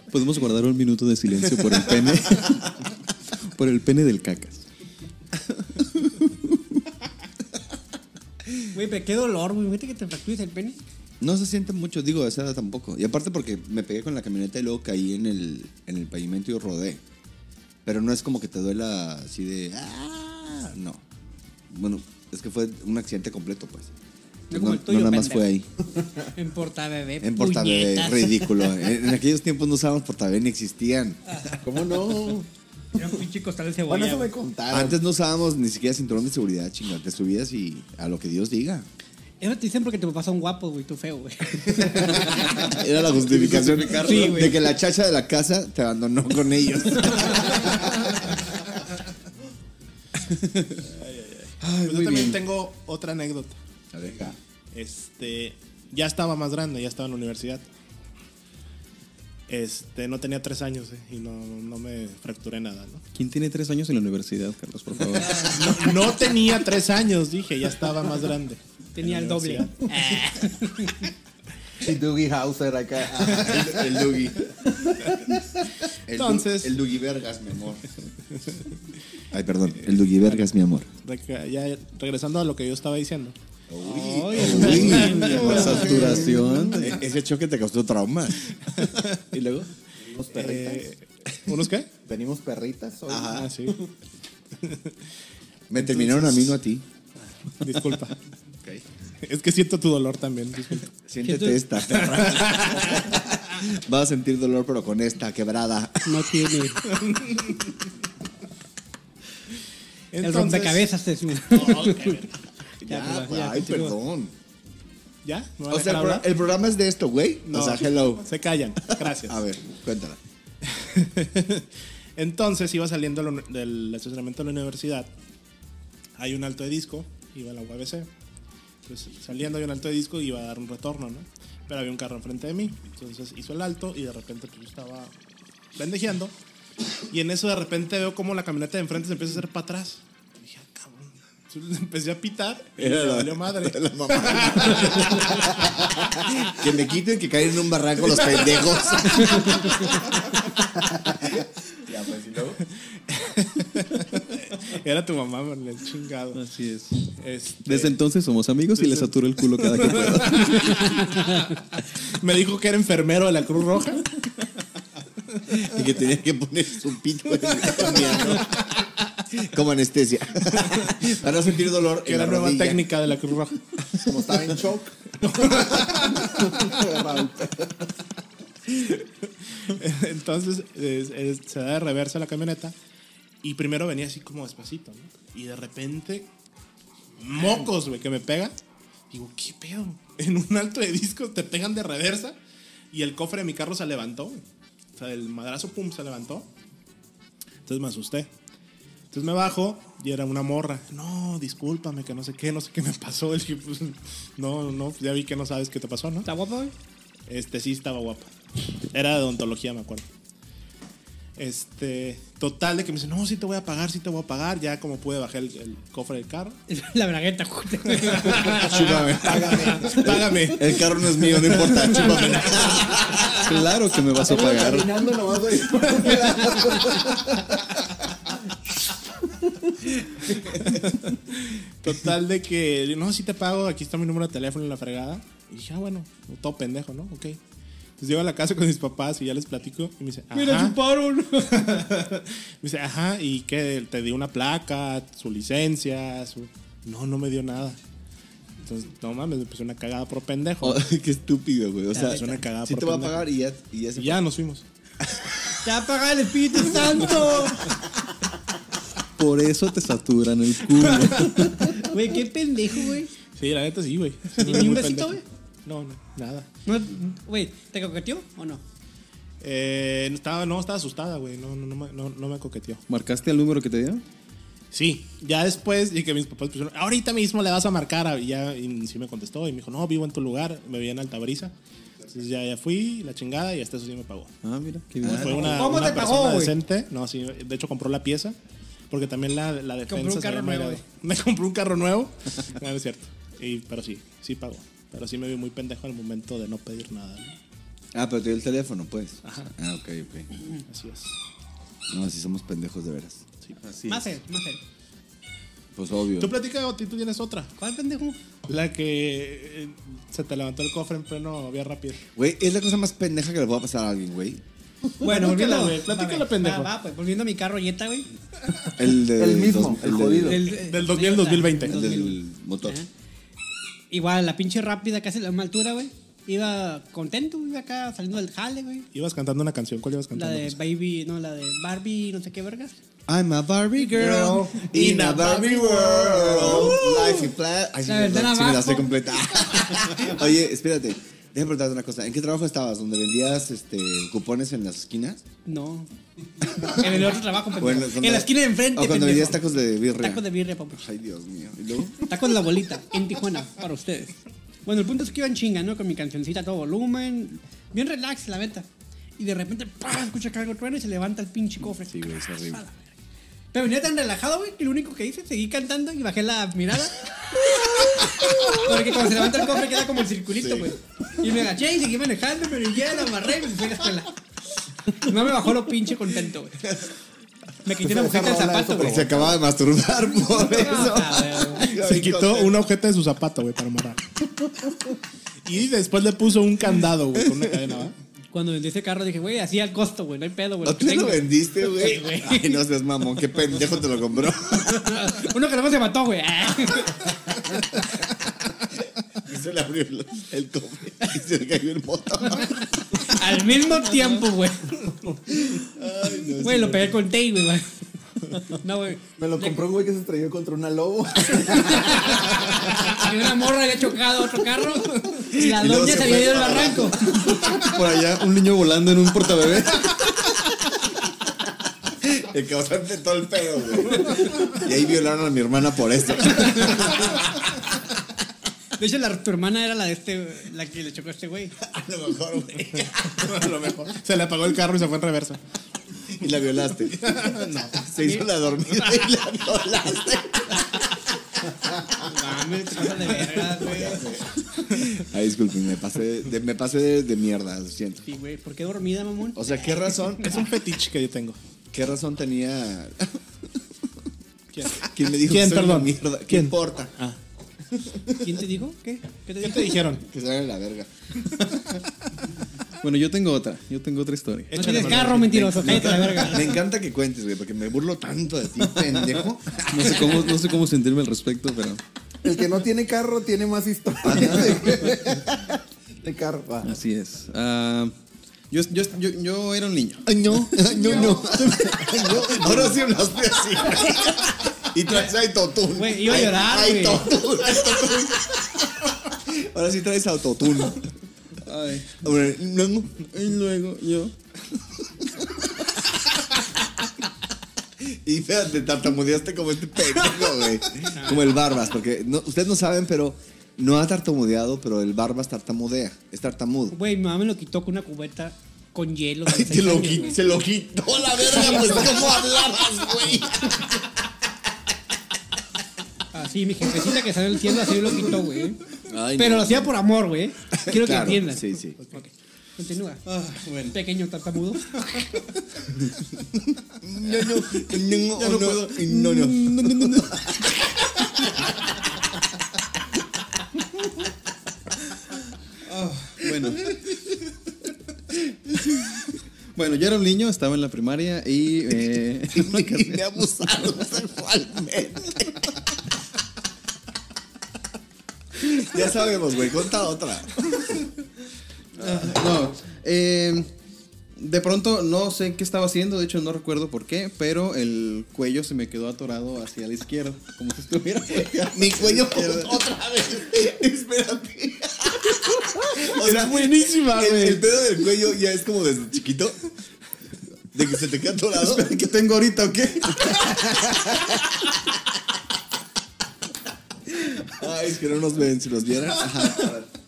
Podemos guardar un minuto de silencio por el pene. por el pene del cacas. Güey, pero qué dolor, güey. Vete que te fractures el pene. No se siente mucho, digo, a esa edad tampoco. Y aparte porque me pegué con la camioneta y luego caí en el, en el pavimento y rodé. Pero no es como que te duela así de... "Ah", No. Bueno, es que fue un accidente completo, pues. No no, como el tuyo, nada más pendejo. fue ahí. En portabebé. En portabebé, puñetas. ridículo. En, en aquellos tiempos no usábamos portabebé ni existían. ¿Cómo no? Era un pinche costal de cebolla. Bueno, eso me güey. contaron. Antes no usábamos ni siquiera cinturón de seguridad, chingada. Te subías y a lo que Dios diga. Eso te dicen porque te pasó un guapo, güey. Tú feo, güey. Era la justificación Sí, güey. de que la chacha de la casa te abandonó con ellos. Pues yo también tengo otra anécdota. A ver, acá. Este, ya estaba más grande, ya estaba en la universidad. Este, no tenía tres años eh, y no, no me fracturé nada, ¿no? ¿Quién tiene tres años en la universidad, Carlos, por favor? No, no tenía tres años, dije, ya estaba más grande. Tenía En el la doble. universidad. Y Doogie Hauser acá. Ah, El, el Dugi. El Entonces- Du- el Dugi Vergas, mi amor. Ay, perdón. El Dugi Verga es mi amor. Reca- ya regresando a lo que yo estaba diciendo. Uy, la saturación. E- Ese choque te causó trauma. Y luego, Tenemos perritas. Eh, ¿Unos qué? Tenemos perritas. hoy? Ah, sí. Me terminaron a mí, no a ti. Disculpa. Es que siento tu dolor también. disculpa. Siéntete esta, perra. Vas a sentir dolor, pero con esta quebrada. No tiene. El Entonces- rompecabezas es un. Ya, perdón, güey, ya, ay, continúa. perdón. ¿Ya? ¿Me van a O sea, dejar el, hablar? pro- el programa es de esto, güey. No. O sea, hello. Se callan. Gracias. A ver, cuéntala. Entonces iba saliendo del- del estacionamiento de la universidad. Hay un alto de disco, iba a la UABC. Pues saliendo hay un alto de disco y iba a dar un retorno, ¿no? Pero había un carro enfrente de mí. Entonces hizo el alto y de repente pues, yo estaba pendejeando. Y en eso de repente veo como la camioneta de enfrente se empieza a hacer para atrás. Y dije, "Ah, cabrón. Entonces empecé a pitar y me valió madre. la mamá. que me quiten que caen en un barranco los pendejos. ya, pues, ¿y luego? Era tu mamá, Marlene, chingado. así es. Este, Desde entonces somos amigos y le saturo el culo cada que puedo. me dijo que era enfermero de la Cruz Roja. Y que tenía que poner su pito en el mía, ¿no? Como anestesia. Para no sentir dolor Que en era la nueva rodilla. técnica de la Cruz Roja. Como estaba en shock. Entonces es- es- se da de reversa la camioneta y primero venía así como despacito, ¿no? Y de repente, mocos, güey, que me pega. Digo, ¿qué pedo? En un alto de disco te pegan de reversa y el cofre de mi carro se levantó, güey. O sea, el madrazo, pum, se levantó. Entonces me asusté. Entonces me bajo y era una morra. No, discúlpame, que no sé qué, no sé qué me pasó. Le dije, pues, no, no, ya vi que no sabes qué te pasó, ¿no? ¿Está guapo, güey? Este sí estaba guapa. Era de odontología, me acuerdo. Este, total de que me dice, no, sí te voy a pagar, sí te voy a pagar. Ya como pude bajar el, el cofre del carro. La bragueta. Chúpame. Págame. El carro no es mío, no importa, chúpame. Claro que me vas a pagar. Caminando nomás, güey. Total de que, no, sí te pago, aquí está mi número de teléfono en la fregada. Y dije, ah, bueno, todo pendejo, ¿no? Ok. Entonces llego a la casa con mis papás y ya les platico. Y me dice, ajá. Mira, su paro. ¿no? Me dice, ajá, y que te dio una placa, su licencia, su... No, no me dio nada. Entonces, no mames, me puse una cagada por pendejo. Oh, qué estúpido, güey. O sea, Es una cagada sí por te va a pendejo. pagar y ya, y ya se Y ya nos fuimos. Te va a pagar el Espíritu Santo. Por eso te saturan el culo. Güey, qué pendejo, güey. Sí, la neta sí, güey. ¿Y ni Muy un pendejo. besito, güey? No, no, nada. No, Güey, ¿te coqueteó o no? Eh, estaba, no, estaba asustada, güey. No, no, no, me- no, no me coqueteó. ¿Marcaste el número que te dio? Sí, ya después, y que mis papás pusieron, ahorita mismo le vas a marcar. a-". Y ya, y sí me contestó. Y me dijo, no, vivo en tu lugar. Me vi en Altabrisa. Entonces ya, ya fui, la chingada, y hasta eso sí me pagó. Ah, mira, qué bien. Fue una, ¿Cómo una te pagó, persona güey? decente. No, sí, de hecho compró la pieza. Porque también la, la defensa. Compró un se carro había nuevo, mareado. Me compró un carro nuevo. no, no es cierto. Y, pero sí, sí pagó. Pero sí me vi muy pendejo en el momento de no pedir nada. ¿no? Ah, pero te dio el teléfono, pues. Ah, ok, ok. Así es. No, si somos pendejos de veras. Sí. Más él, más él. Pues obvio. Tú platica o tú tienes otra. ¿Cuál pendejo? La que eh, se te levantó el cofre en pleno vía rápida. Güey, es la cosa más pendeja que le pueda pasar a alguien, güey. Platícala, Bueno, volviendo. güey, platícala, Va, pendejo. Va, va, pues volviendo a mi carro Jetta, güey. El, de- El mismo, dos- el jodido. del- Del 2000 al 2020. El, del motor. Ajá. Igual, la pinche rápida, casi a la misma altura, güey. Iba contento, iba acá saliendo del jale, güey. Ibas cantando una canción. ¿Cuál ibas La cantando? Pues, de José? Baby, no, la de Barbie, no sé qué vergas. I'm a Barbie girl in a Barbie world. Life is flat. Ay, sí, La me ventana la- sí me la abajo. sé completa. Oye, espérate. Déjame preguntarte una cosa. ¿En qué trabajo estabas? ¿Donde vendías este, cupones en las esquinas? No. en el otro trabajo, pendejo. Bueno, en la esquina de enfrente. O cuando pendejo. vendías tacos de birria. Tacos de birria, papá. Ay, Dios mío. ¿Y luego? Tacos de la bolita, en Tijuana, para ustedes. Bueno, el punto es que iba en chinga, ¿no? Con mi cancioncita a todo volumen. Bien relax, la venta. Y de repente, ¡pah! Escucha que algo truena y se levanta el pinche cofre. Sí, güey, es horrible. A la verga. Pero venía tan relajado, güey, que lo único que hice, seguí cantando y bajé la mirada. Porque cuando se levanta el cofre queda como el circulito, güey. Y me agaché y seguí manejando, pero ya la amarré y me fui a la escuela. No me bajó lo pinche contento, güey. Me quité una mujer del Esa rola zapato, es güey. súper Se acababa de masturbar por eso. Se quitó una objeta de su zapato, güey, para amarrar. Y después le puso un candado, güey, con una cadena, ¿va? Cuando vendí ese carro dije, güey, así al costo, güey, no hay pedo, güey. ¿No lo que te lo tengo. vendiste, güey? güey. Ay, no seas mamón, qué pendejo te lo compró. Uno que luego se mató, güey. Y se le abrió el, el cofre y se le cayó el botón. al mismo tiempo, güey. Güey, lo pegué con tape, güey. No, güey. Me lo compró un güey que se estrelló contra una lobo. Y una morra había chocado a otro carro. Y la Y luego doña se se había fue ido al para barranco. Por allá, un niño volando en un portabebé. El causante de todo el pedo, güey. Y ahí violaron a mi hermana por eso. De hecho, la, tu hermana era la de este, la que le chocó a este güey. A lo mejor, güey. A lo mejor. Se le apagó el carro y se fue en reversa. Y la violaste. No. Se hizo la dormida y la violaste. Mames, te pasas de verga, güey. Ay, disculpen, me pasé de, me pasé de, de mierda, lo siento. Sí, güey, ¿por qué dormida, mamón? O sea, ¿qué razón, Es un fetiche que yo tengo. qué razón tenía ¿Quién? quien me dijo ¿Quién, que soy una perdón? mierda? ¿Qué ¿Quién? importa? Ah. ¿Quién te dijo? ¿Qué? ¿Qué te ¿Qué dijo? te dijeron? Que se hagan la verga. Bueno, yo tengo otra, yo tengo otra historia. No Échale, tienes Manuel. carro, mentiroso. Cállate a la verga. Me encanta que cuentes, güey, porque me burlo tanto de ti, pendejo. No sé cómo, no sé cómo sentirme al respecto, pero El que no tiene carro tiene más historias de, de carro. va. así es. Ah, yo, yo, yo, yo era un niño. Ay, No, ay, no, no. Ahora sí hablaste así. Y traes autotune. Güey, iba a llorar, Ay, güey. autotune, autotune. Ahora sí traes autotune. Ay, Ahora, no. y luego yo. Y fíjate, tartamudeaste como este pendejo, güey. Como el Barbas, porque no- ustedes no saben, pero no ha tartamudeado, pero el Barbas tartamudea. Es tartamudo. Güey, mi mamá me lo quitó con una cubeta con hielo. de Ay, seis te lo años, qui- güey. se lo quitó la verga, pues cómo hablabas, güey. Así, mi jefecita que salió del cielo así lo quitó, güey. Ay, Pero no. lo hacía por amor, güey. Quiero que Claro, entiendan. Sí, sí. Ok, continúa. Pequeño tartamudo. No, no, no, Ya no puedo. no, no. Bueno. Bueno, yo era un niño, estaba en la primaria y eh, en una Y carrera- me abusaron sexualmente. Ya sabemos, güey, conta otra. No, eh, de pronto no sé qué estaba haciendo, de hecho no recuerdo por qué, pero el cuello se me quedó atorado hacia la izquierda, como si estuviera volteado. Mi cuello otra vez. Espérate. O sea, buenísima, el, güey. el pedo del cuello ya es como desde chiquito. De que se te queda atorado. ¿Qué tengo ahorita o qué? Ay, es que no nos ven si nos vieran. Ajá.